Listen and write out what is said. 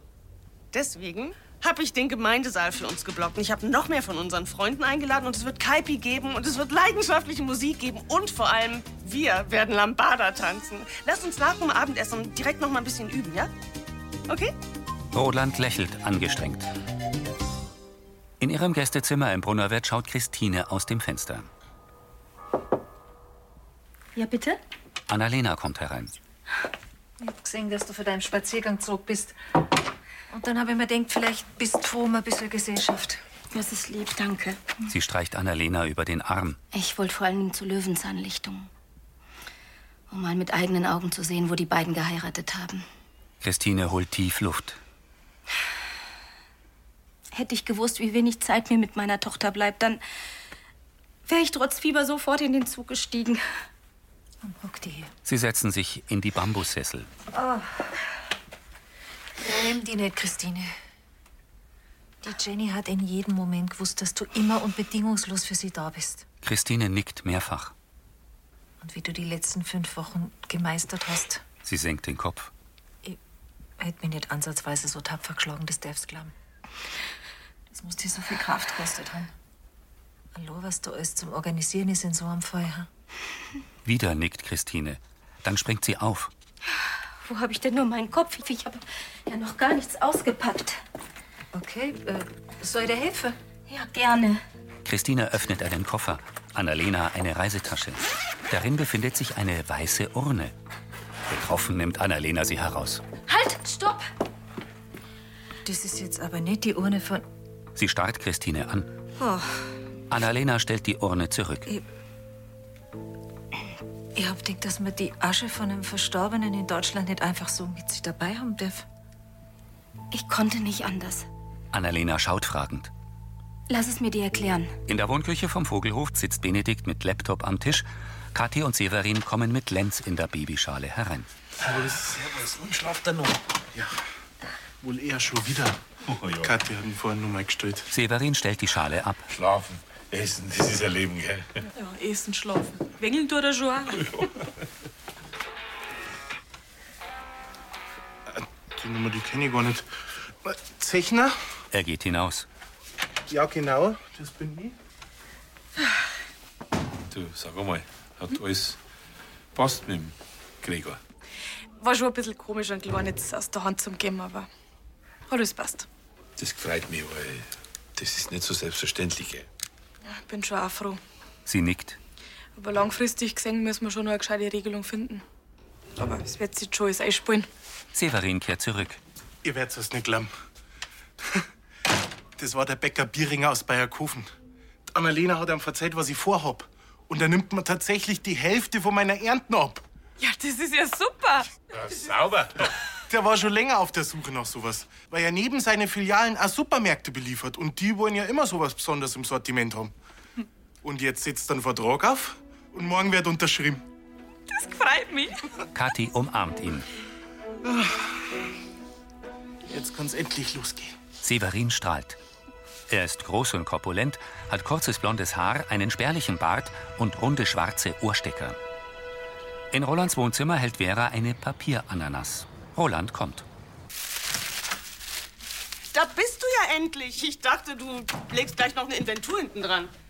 Deswegen habe ich den Gemeindesaal für uns geblockt. Und ich habe noch mehr von unseren Freunden eingeladen und es wird Kaipi geben und es wird leidenschaftliche Musik geben und vor allem wir werden Lambada tanzen. Lass uns nach dem Abendessen direkt noch mal ein bisschen üben, ja? Okay? Roland lächelt angestrengt. In ihrem Gästezimmer im Brunnerwirt schaut Christine aus dem Fenster. Ja, bitte? Annalena kommt herein. Ich hab gesehen, dass du für deinen Spaziergang zurück bist. Und dann habe ich mir gedacht, vielleicht bist du froh um ein bisschen Gesellschaft. Das ist lieb, danke. Sie streicht Annalena über den Arm. Ich wollte vor allen Dingen zur Löwenzahnlichtung. Um mal mit eigenen Augen zu sehen, wo die beiden geheiratet haben. Christine holt tief Luft. Hätte ich gewusst, wie wenig Zeit mir mit meiner Tochter bleibt, dann wäre ich trotz Fieber sofort in den Zug gestiegen. Sie setzen sich in die Bambussessel. Oh. Nimm die nicht, Christine. Die Jenny hat in jedem Moment gewusst, dass du immer und bedingungslos für sie da bist. Christine nickt mehrfach. Und wie du die letzten fünf Wochen gemeistert hast. Sie senkt den Kopf. Ich hätte mich nicht ansatzweise so tapfer geschlagen, das darfst glauben. Das muss dir so viel Kraft gekostet haben. Hallo, was da alles zum Organisieren ist in so einem Fall. hm? Wieder nickt Christine. Dann springt sie auf. Wo habe ich denn nur meinen Kopf? Ich habe ja noch gar nichts ausgepackt. Okay, äh, soll dir helfen? Ja, gerne. Christine öffnet einen Koffer, Annalena eine Reisetasche. Darin befindet sich eine weiße Urne. Betroffen nimmt Annalena sie heraus. Das ist jetzt aber nicht die Urne von. Sie starrt Christine an. Oh, Annalena stellt die Urne zurück. ich hab gedacht, dass man die Asche von einem Verstorbenen in Deutschland nicht einfach so mit sich dabei haben darf. Ich konnte nicht anders. Annalena schaut fragend. Lass es mir dir erklären. In der Wohnküche vom Vogelhof sitzt Benedikt mit Laptop am Tisch. Kathi und Severin kommen mit Lenz in der Babyschale herein. Servus. Servus. Und schlaft er noch? Ja. Wohl eher schon wieder. Oh, ja. Kathi hat ihn vorhin nur mal gestellt. Severin stellt die Schale ab. Schlafen, essen, das ist ein Leben, gell? Ja, essen, schlafen. Wengeln tut er schon auch. Die Nummer, die kenne ich gar nicht. Zechner? Er geht hinaus. Ja, genau. Das bin ich. Du, sag einmal, hat alles passt mit dem Gregor? War schon ein bisschen komisch, einen Kleinen jetzt aus der Hand zu geben, aber alles passt. Das freut mich, weil das ist nicht so selbstverständlich, gell? Ja, ich bin schon auch froh. Sie nickt. Aber langfristig gesehen müssen wir schon noch eine gescheite Regelung finden. Aber es wird sich schon alles einspielen. Severin kehrt zurück. Ihr werdet es nicht glauben. Das war der Bäcker Bieringer aus Bayerkofen. Die Annalena hat ihm verzeiht, was ich vorhab. Und er nimmt mir tatsächlich die Hälfte von meiner Ernten ab. Ja, das ist ja super. Ja, sauber. Der war schon länger auf der Suche nach sowas, weil er neben seinen Filialen auch Supermärkte beliefert. Und die wollen ja immer sowas Besonderes im Sortiment haben. Und jetzt setzt er einen Vertrag auf und morgen wird unterschrieben. Das freut mich. Kathi umarmt ihn. Jetzt kann's endlich losgehen. Severin strahlt. Er ist groß und korpulent, hat kurzes blondes Haar, einen spärlichen Bart und runde schwarze Ohrstecker. In Rolands Wohnzimmer hält Vera eine Papierananas. Roland kommt. Da bist du ja endlich. Ich dachte, du legst gleich noch eine Inventur hinten dran.